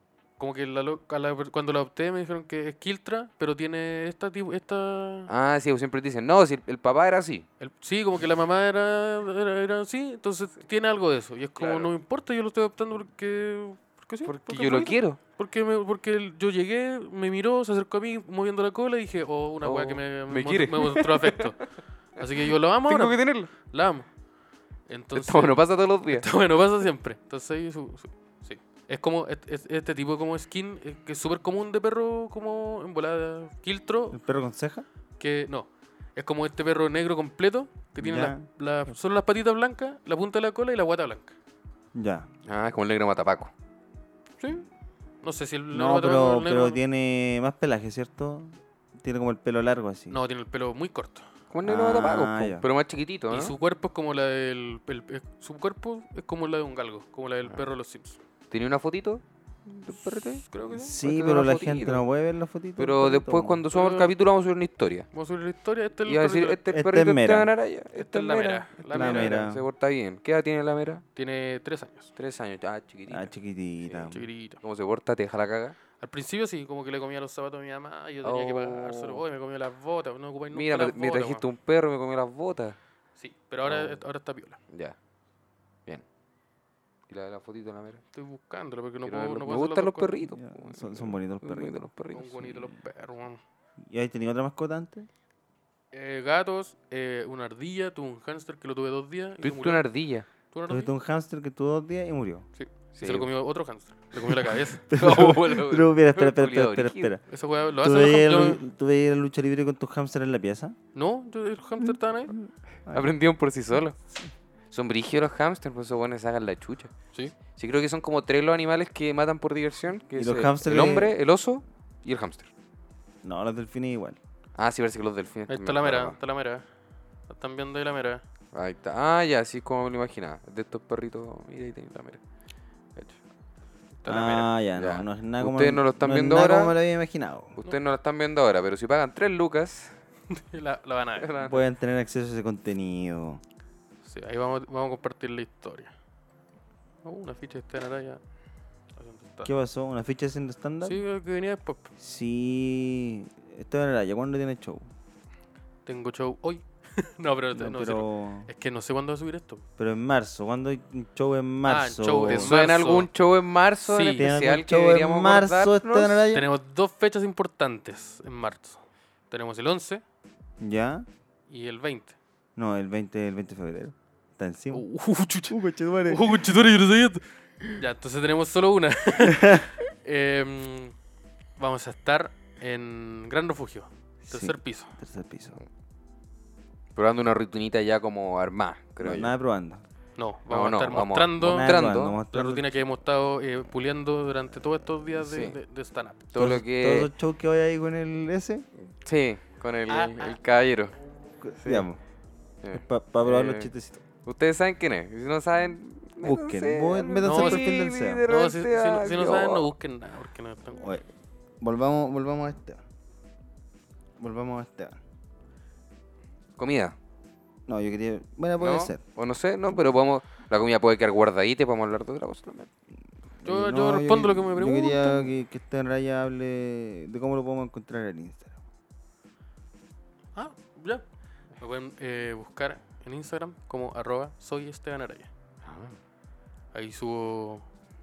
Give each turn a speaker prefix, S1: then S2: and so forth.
S1: como que la lo- a la per- cuando la adopté me dijeron que es Kiltra, pero tiene esta... tipo- esta
S2: Ah, sí, siempre te dicen, no, si el, el papá era así.
S1: el- sí, como que la mamá era, era, era así, entonces tiene algo de eso. Y es como,
S2: Claro.
S1: no me importa, yo lo estoy adoptando porque... Porque, sí,
S2: Porque
S1: es
S2: yo lo
S1: bonito.
S2: quiero.
S1: Porque, me- porque el- yo llegué, me miró, se acercó a mí moviendo la cola y dije, oh, una weá que
S2: Oh,
S1: me,
S2: me
S1: mot-
S2: quiere.
S1: me mostró afecto. Así que yo lo amo
S2: Tengo
S1: ahora,
S2: que tenerlo.
S1: la amo. Entonces,
S2: Esto no pasa todos los días.
S1: bueno, pasa siempre. Entonces, ahí su- su- sí. Es como es- es- este tipo de como skin eh, que es súper común de perro como en volada quiltro,
S3: ¿El perro con ceja?
S1: que no. Es como este perro negro completo que tiene
S3: Ya.
S1: la- la- solo las patitas blancas, la punta de la cola y la guata blanca.
S3: Ya.
S2: Ah, es como el negro matapaco.
S1: ¿Sí? No sé si el
S3: No,
S1: el
S3: pero,
S1: negro-
S3: pero tiene más pelaje, ¿cierto? Tiene como el pelo largo así.
S1: No, tiene el pelo muy corto.
S2: Como el negro
S3: Ah,
S2: matapaco, po,
S3: ya.
S2: pero más chiquitito, ¿no?
S1: Y su cuerpo es como la del. el- eh, su cuerpo es como la de un galgo, como la del
S3: Ah.
S1: perro de los Sims.
S2: ¿Tenía una fotito del perrito ahí?
S1: Creo que sí.
S3: Sí,
S2: Porque
S3: pero
S2: no
S3: la
S2: fotito.
S3: gente no puede ver la fotito.
S2: Pero después, cuando subamos el
S1: Pero-
S2: capítulo, vamos a subir una historia.
S1: Vamos a subir la historia. Este es el
S2: Y va a decir,
S1: perrito.
S2: este es el
S3: Esta es
S2: perrito
S3: Mera.
S2: Esteban Araya. Este
S1: Esta
S2: es
S1: es la mera.
S2: Mera.
S1: La
S3: la
S1: mera.
S3: mera.
S2: Se porta bien. ¿Qué edad tiene la mera?
S1: Tiene tres años.
S2: Tres años. Ah, chiquitito.
S3: Ah, chiquitita.
S1: Chiquitito.
S2: ¿Cómo se porta? ¿Te deja la caga?
S1: Al principio sí, como que le comía los zapatos a mi mamá. y Yo tenía que
S2: Oh.
S1: pagárselo. Hoy me comía las botas. No ocupáis nunca
S2: Mira, me,
S1: las
S2: me
S1: botas,
S2: trajiste
S1: weón.
S2: un Oh. perro y me comió las botas.
S1: Sí, pero ahora,
S2: No.
S1: ahora está piola.
S2: Ya. Bien. ¿Y la de la fotito en la mera?
S1: Estoy buscándola porque no
S2: Quiero
S1: puedo,
S2: verlo.
S1: no
S2: me
S1: puedo hacer
S2: gustan los
S1: las dos cosas.
S2: perritos.
S3: Ya,
S2: po, weón.
S3: son, son bonitos los
S2: Son bonitos
S3: perritos.
S2: los perritos.
S1: Son bonitos los perros, weón.
S3: ¿Y ahí tenía otra mascota antes?
S1: Eh, gatos, eh, una ardilla, tuve un hámster que lo tuve dos días. y se
S2: Tuviste
S1: murió.
S2: una ardilla.
S1: Tuve una
S3: Tuviste
S1: ardilla,
S3: un hámster que tuvo dos días y murió.
S1: y Se lo comió otro hámster. Le comió la cabeza.
S2: No, bueno,
S3: Pero mira, espera, espera,
S2: Culiao
S3: espera, espera.
S2: brígido.
S3: espera.
S1: Esa weá lo
S3: ¿Tú
S1: hacen los
S3: veías
S1: hámster.
S3: lu- tú veías la lucha libre con tus hámster en la pieza?
S1: No, yo- los hámster estaban ahí.
S2: Aprendieron por sí solos. Son brígidos los pues hamsters, por eso bueno, sacan la chucha.
S1: Sí.
S2: Sí, creo que son como tres los animales que matan por diversión. Que
S3: ¿Y
S2: es,
S3: los
S2: eh,
S3: hámster
S2: El
S3: que-
S2: hombre, el oso y el hámster.
S3: No, los delfines igual.
S2: Ah, sí, parece que los delfines.
S1: Ahí está
S2: también,
S1: la mera,
S2: claro.
S1: está la mera. La Están viendo ahí la mera.
S2: Ahí está. Ah, ya, así es como me lo imaginaba. De estos perritos. Mira, ahí tenéis la mera. Cacho.
S1: Está la mera.
S3: Ah, ya,
S2: Ya.
S3: no, no es nada como...
S2: Ustedes no lo están
S3: es
S2: viendo
S3: nada
S2: ahora.
S3: como me lo había imaginado.
S2: Ustedes no la están viendo ahora, pero si pagan tres lucas.
S1: La, la van a
S2: Ah.
S1: ver.
S3: Pueden tener acceso a ese contenido.
S1: Sí, ahí vamos, vamos a compartir la historia. Oh, una ficha de esta naranja.
S3: ¿Qué pasó? ¿Una ficha haciendo stand-up?
S1: Ah. Sí, lo que venía después.
S3: Sí. Esteban Araya, ¿cuándo tiene show?
S1: Tengo show hoy. no, pero,
S3: No,
S1: no, sí, no.
S3: pero,
S1: es que no sé cuándo va a subir esto.
S3: pero en marzo, ¿cuándo hay un show en marzo?
S1: show de
S2: ¿Te
S1: En
S2: suena
S1: marzo.
S2: algún show en marzo en
S1: Sí.
S3: ¿Tiene algún
S2: especial que
S3: show
S2: deberíamos
S3: en marzo,
S2: abordarnos?
S3: Esteban Araya?
S1: Tenemos dos fechas importantes en marzo. Tenemos el 11
S3: ¿Ya?
S1: y el 20.
S3: No, el 20, el 20 de febrero. Está encima.
S1: Uh, uh, chucha.
S3: Uh, conchetumare.
S1: Oh, conchetumare, yo no sabía esto. Ya, entonces tenemos solo una. Em, vamos a estar en Gran Refugio,
S3: Sí,
S1: tercer piso.
S3: tercer piso.
S2: Probando una rutinita ya como armada, creo
S3: No,
S2: yo.
S3: nada probando.
S1: No, vamos
S2: no,
S1: a estar
S2: vamos-
S1: mostrando
S2: vamos-
S3: Nada
S2: Entrando,
S3: probando,
S2: la
S1: la
S3: mostrando
S1: rutina que hemos estado eh, puliendo durante todos estos días de,
S2: Sí.
S1: de- de stand-up.
S2: Todo lo
S3: todos- Todos
S2: que.
S3: los shows que vaya ahí con el S,
S2: Sí, con el,
S1: Ah,
S2: el-
S1: ah.
S2: el caballero.
S3: digamos.
S2: Eh.
S3: Para probar
S2: Eh.
S3: los chistecitos.
S2: Ustedes saben quién es. y Si no saben,
S3: Busquen,
S2: métanse
S3: bu-
S2: al
S3: métanse
S1: al
S2: perfil
S3: perfil del
S2: y
S3: SEA.
S2: de
S1: No, si, si
S2: repente,
S1: no,
S2: ah,
S1: si no
S2: yo-
S1: saben, no busquen nada, porque no están...
S3: Oye, volvamos, volvamos a Esteban. Volvamos a Esteban.
S2: Comida.
S3: No, yo quería. Bueno, puede
S2: ¿no?
S3: ser.
S2: O no sé, no, pero podemos. La comida puede quedar guardadita y podemos hablar de otra cosa también.
S1: Yo-
S3: Eh,
S1: yo respondo lo que me
S3: Yo quería que, que Esteban Raya hable de cómo lo podemos encontrar en Instagram.
S1: Ah, ya. Me pueden eh, buscar en Instagram como arroba soy Esteban Araya. Ahí subo...